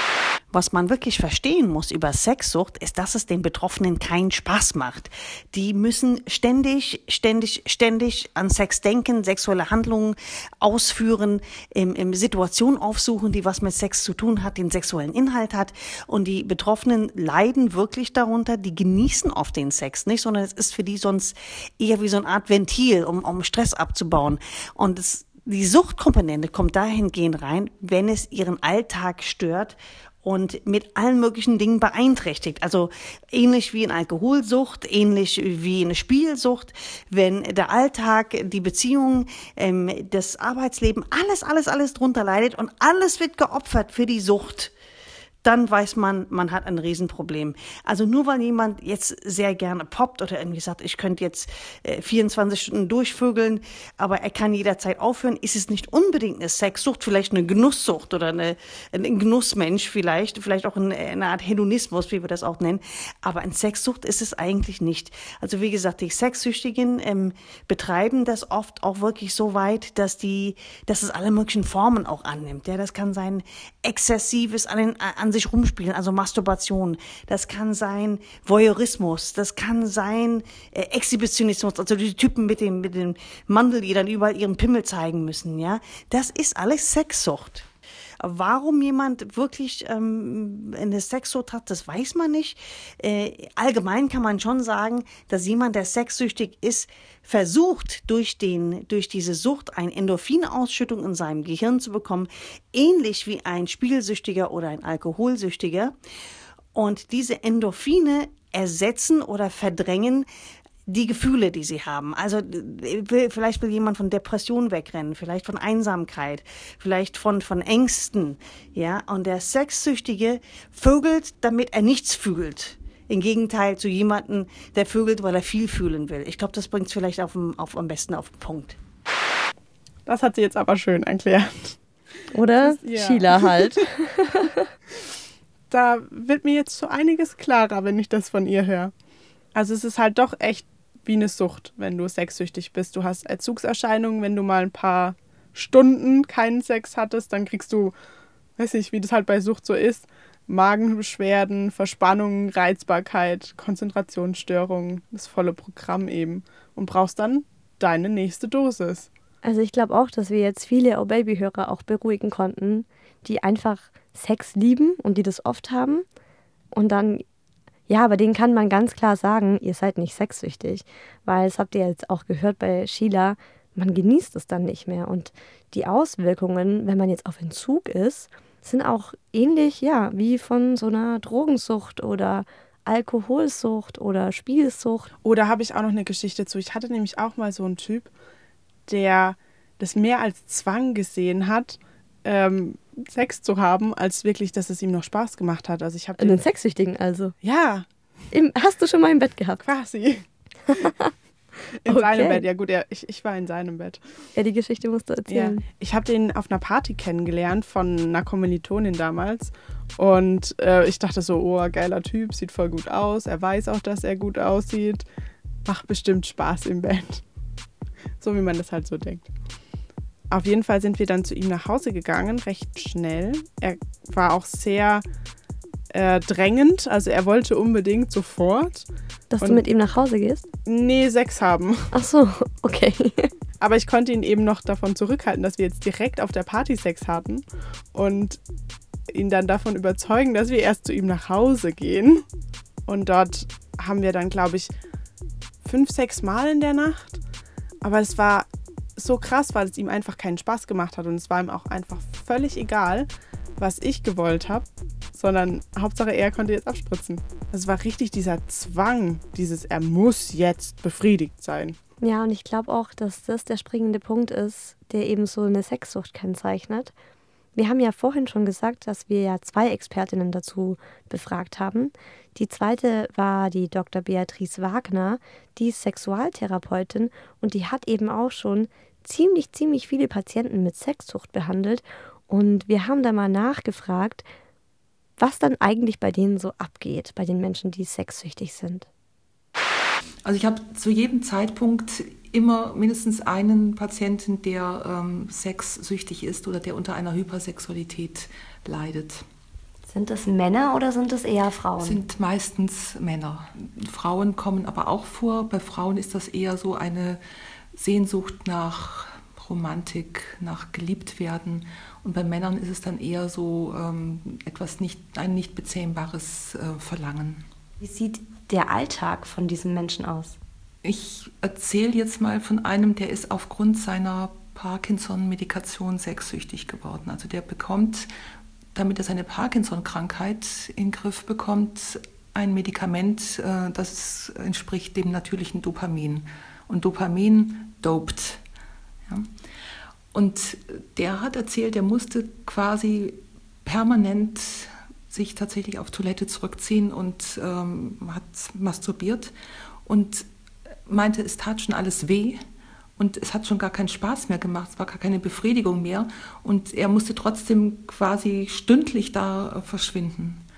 Was man wirklich verstehen muss über Sexsucht, ist, dass es den Betroffenen keinen Spaß macht. Die müssen ständig, ständig, ständig an Sex denken, sexuelle Handlungen ausführen, im, im Situation aufsuchen, die was mit Sex zu tun hat, den sexuellen Inhalt hat. Und die Betroffenen leiden wirklich darunter, die genießen oft den Sex nicht, sondern es ist für die sonst eher wie so eine Art Ventil, um, um Stress abzubauen. Und es die Suchtkomponente kommt dahingehend rein, wenn es ihren Alltag stört und mit allen möglichen Dingen beeinträchtigt. Also ähnlich wie in Alkoholsucht, ähnlich wie eine Spielsucht, wenn der Alltag, die Beziehung, ähm, das Arbeitsleben, alles, alles, alles drunter leidet und alles wird geopfert für die Sucht dann weiß man, man hat ein Riesenproblem. Also nur weil jemand jetzt sehr gerne poppt oder irgendwie sagt, ich könnte jetzt äh, 24 Stunden durchvögeln, aber er kann jederzeit aufhören, ist es nicht unbedingt eine Sexsucht, vielleicht eine Genusssucht oder eine, ein Genussmensch vielleicht, vielleicht auch eine, eine Art Hedonismus, wie wir das auch nennen. Aber ein Sexsucht ist es eigentlich nicht. Also wie gesagt, die Sexsüchtigen ähm, betreiben das oft auch wirklich so weit, dass die, dass es alle möglichen Formen auch annimmt. Ja, das kann sein exzessives an, den, an rumspielen, also Masturbation. Das kann sein Voyeurismus. Das kann sein äh, Exhibitionismus, also die Typen mit dem, mit dem Mandel, die dann überall ihren Pimmel zeigen müssen, ja. Das ist alles Sexsucht. Warum jemand wirklich ähm, eine Sexsucht hat, das weiß man nicht. Äh, allgemein kann man schon sagen, dass jemand, der sexsüchtig ist, versucht, durch, den, durch diese Sucht eine Endorphinausschüttung in seinem Gehirn zu bekommen, ähnlich wie ein Spielsüchtiger oder ein Alkoholsüchtiger. Und diese Endorphine ersetzen oder verdrängen die Gefühle, die sie haben. Also vielleicht will jemand von Depression wegrennen, vielleicht von Einsamkeit, vielleicht von, von Ängsten, ja. Und der Sexsüchtige vögelt, damit er nichts fühlt. Im Gegenteil zu jemandem, der vögelt, weil er viel fühlen will. Ich glaube, das bringt es vielleicht auf, auf, am besten auf den Punkt. Das hat sie jetzt aber schön erklärt. Oder ja. Sheila halt. da wird mir jetzt so einiges klarer, wenn ich das von ihr höre. Also es ist halt doch echt wie eine Sucht, wenn du sexsüchtig bist. Du hast Entzugserscheinungen, wenn du mal ein paar Stunden keinen Sex hattest, dann kriegst du, weiß nicht, wie das halt bei Sucht so ist, Magenbeschwerden, Verspannungen, Reizbarkeit, Konzentrationsstörungen, das volle Programm eben und brauchst dann deine nächste Dosis. Also ich glaube auch, dass wir jetzt viele Oh Baby-Hörer auch beruhigen konnten, die einfach Sex lieben und die das oft haben und dann ja, aber denen kann man ganz klar sagen, ihr seid nicht sexsüchtig, weil das habt ihr jetzt auch gehört bei Sheila, man genießt es dann nicht mehr und die Auswirkungen, wenn man jetzt auf Entzug ist, sind auch ähnlich, ja, wie von so einer Drogensucht oder Alkoholsucht oder Spielsucht. Oder habe ich auch noch eine Geschichte zu. Ich hatte nämlich auch mal so einen Typ, der das mehr als Zwang gesehen hat, ähm, Sex zu haben, als wirklich, dass es ihm noch Spaß gemacht hat. Also ich habe den Sexsüchtigen also. Ja. Im, hast du schon mal im Bett gehabt? Quasi. in okay. seinem Bett, ja gut, ja, ich, ich war in seinem Bett. Ja, die Geschichte musst du erzählen. Ja. Ich habe den auf einer Party kennengelernt von einer Kommilitonin damals. Und äh, ich dachte so, oh, geiler Typ, sieht voll gut aus. Er weiß auch, dass er gut aussieht. Macht bestimmt Spaß im Bett. So wie man das halt so denkt. Auf jeden Fall sind wir dann zu ihm nach Hause gegangen, recht schnell. Er war auch sehr äh, drängend, also er wollte unbedingt sofort. Dass Und du mit ihm nach Hause gehst? Nee, Sex haben. Ach so, okay. Aber ich konnte ihn eben noch davon zurückhalten, dass wir jetzt direkt auf der Party Sex hatten und ihn dann davon überzeugen, dass wir erst zu ihm nach Hause gehen. Und dort haben wir dann, glaube ich, fünf, sechs Mal in der Nacht. Aber es war so krass, weil es ihm einfach keinen Spaß gemacht hat und es war ihm auch einfach völlig egal, was ich gewollt habe, sondern Hauptsache er konnte jetzt abspritzen. Es war richtig dieser Zwang, dieses er muss jetzt befriedigt sein. Ja, und ich glaube auch, dass das der springende Punkt ist, der eben so eine Sexsucht kennzeichnet. Wir haben ja vorhin schon gesagt, dass wir ja zwei Expertinnen dazu befragt haben. Die zweite war die Dr. Beatrice Wagner, die ist Sexualtherapeutin und die hat eben auch schon ziemlich, ziemlich viele Patienten mit Sexsucht behandelt. Und wir haben da mal nachgefragt, was dann eigentlich bei denen so abgeht, bei den Menschen, die sexsüchtig sind. Also ich habe zu jedem Zeitpunkt immer mindestens einen Patienten, der ähm, sexsüchtig ist oder der unter einer Hypersexualität leidet. Sind es Männer oder sind es eher Frauen? Sind meistens Männer. Frauen kommen aber auch vor. Bei Frauen ist das eher so eine Sehnsucht nach Romantik, nach geliebt werden. Und bei Männern ist es dann eher so ähm, etwas nicht, ein nicht bezähmbares äh, Verlangen. Wie sieht der Alltag von diesen Menschen aus? Ich erzähle jetzt mal von einem, der ist aufgrund seiner Parkinson-Medikation sexsüchtig geworden. Also der bekommt, damit er seine Parkinson-Krankheit in den Griff bekommt, ein Medikament, äh, das entspricht dem natürlichen Dopamin. Und Dopamin dopt. Ja. Und der hat erzählt, er musste quasi permanent sich tatsächlich auf Toilette zurückziehen und ähm, hat masturbiert und meinte, es tat schon alles weh und es hat schon gar keinen Spaß mehr gemacht, es war gar keine Befriedigung mehr und er musste trotzdem quasi stündlich da verschwinden.